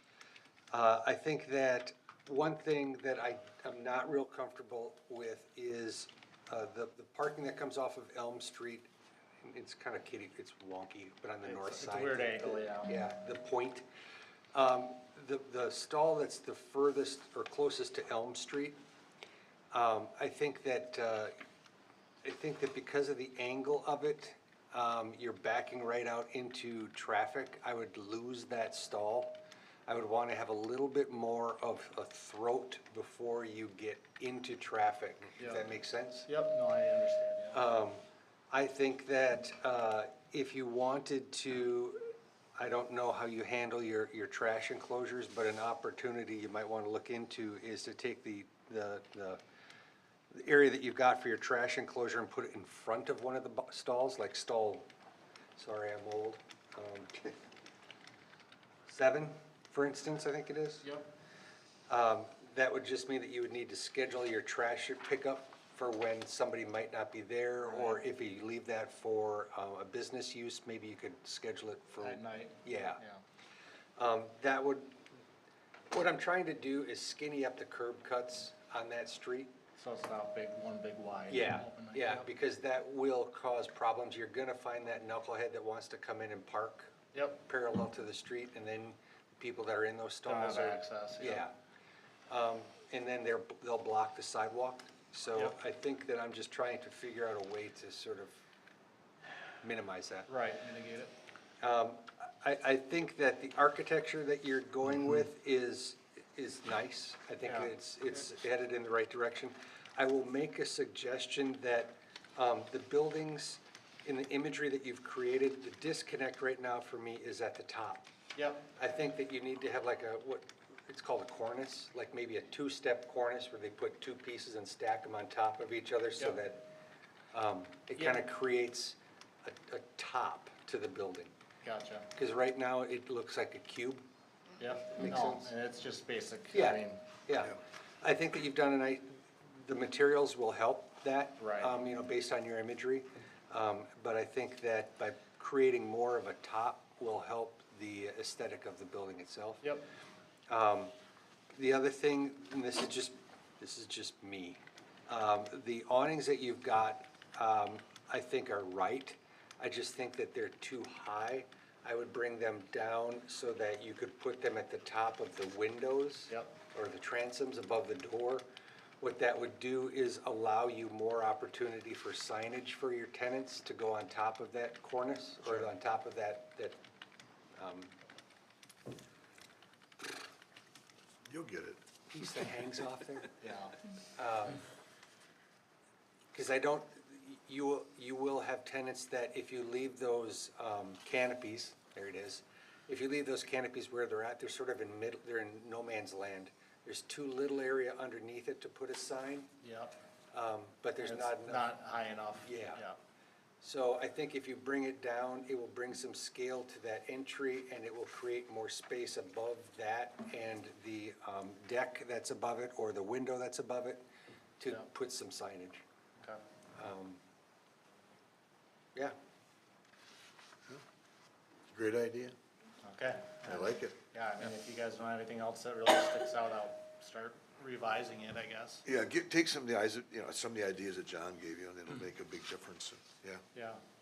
Uh, I think that one thing that I am not real comfortable with is uh, the, the parking that comes off of Elm Street. It's kind of kitty, it's wonky, but on the It's- north it's a side. weird angle, yeah. Yeah, the point. Um, The, the stall that's the furthest or closest to Elm Street, um, I think that, uh, I think that because of the angle of it, um, you're backing right out into traffic. I would lose that stall. I would want to have a little bit more of a throat before you get into traffic. Does that Yeah. make sense? yep, no, I understand, yeah. Um, I think that uh, if you wanted to, I don't know how you handle your, your trash enclosures, but an opportunity you might want to look into is to take the, the, the the area that you've got for your trash enclosure and put it in front of one of the bu- stalls, like stall, sorry, I'm old. um, Seven, for instance, I think it is. Yep, Um, That would just mean that you would need to schedule your trash pickup for when somebody might not be there, or if you leave that for uh, a business use, maybe you could schedule it for. at night. Yeah. Yeah, Um, That would, what I'm trying to do is skinny up the curb cuts on that street. so it's not big, one big wide. Yeah, open like yeah, that. because that will cause problems. You're gonna find that knucklehead that wants to come in and park Yep, parallel to the street, and then people that are in those Don't have stalls are. access, yeah. Yeah. Um, and then they're, they'll block the sidewalk, so Yep. I think that I'm just trying to figure out a way to sort of minimize that. right, mitigate it. Um, I, I think that the architecture that you're going with is, is nice. I think Mm-hmm. Yeah. it's, it's headed in the right direction. I will make a suggestion that, um, the buildings in the imagery that you've created, the disconnect right now for me is at the top. Yep, I think that you need to have like a, what, it's called a cornice, like maybe a two-step cornice where they put two pieces and stack them on top of each other so Yep. that, um, it Yeah. kind of creates a, a top to the building. gotcha, Because right now, it looks like a cube. yep, Makes no, sense. and it's just basic, I Yeah, mean, yeah. I think that you've done a nice, the materials will help that. Right. um, You know, based on your imagery. Um, But I think that by creating more of a top will help the aesthetic of the building itself. yep, Um, The other thing, and this is just, this is just me, um, the awnings that you've got, um, I think are right. I just think that they're too high. I would bring them down so that you could put them at the top of the windows. Yep. Or the transoms above the door. What that would do is allow you more opportunity for signage for your tenants to go on top of that cornice or on top of that, that You'll get it. piece that hangs off there. yeah, Because I don't, you, will- you will have tenants that if you leave those um, canopies, there it is, if you leave those canopies where they're at, they're sort of in mid, they're in no man's land. There's too little area underneath it to put a sign, yep. um, but there's It's not enough. Not high enough. Yeah. Yeah, So I think if you bring it down, it will bring some scale to that entry and it will create more space above that and the um, deck that's above it or the window that's above it to Yeah. put some signage. okay, Yeah, Great idea. okay. I like it. Yeah, I mean, if you guys don't have anything else that really sticks out, I'll start revising it, I guess. Yeah, get, take some of the eyes, you know, some of the ideas that John gave you, and it'll make a big difference, yeah. Yeah,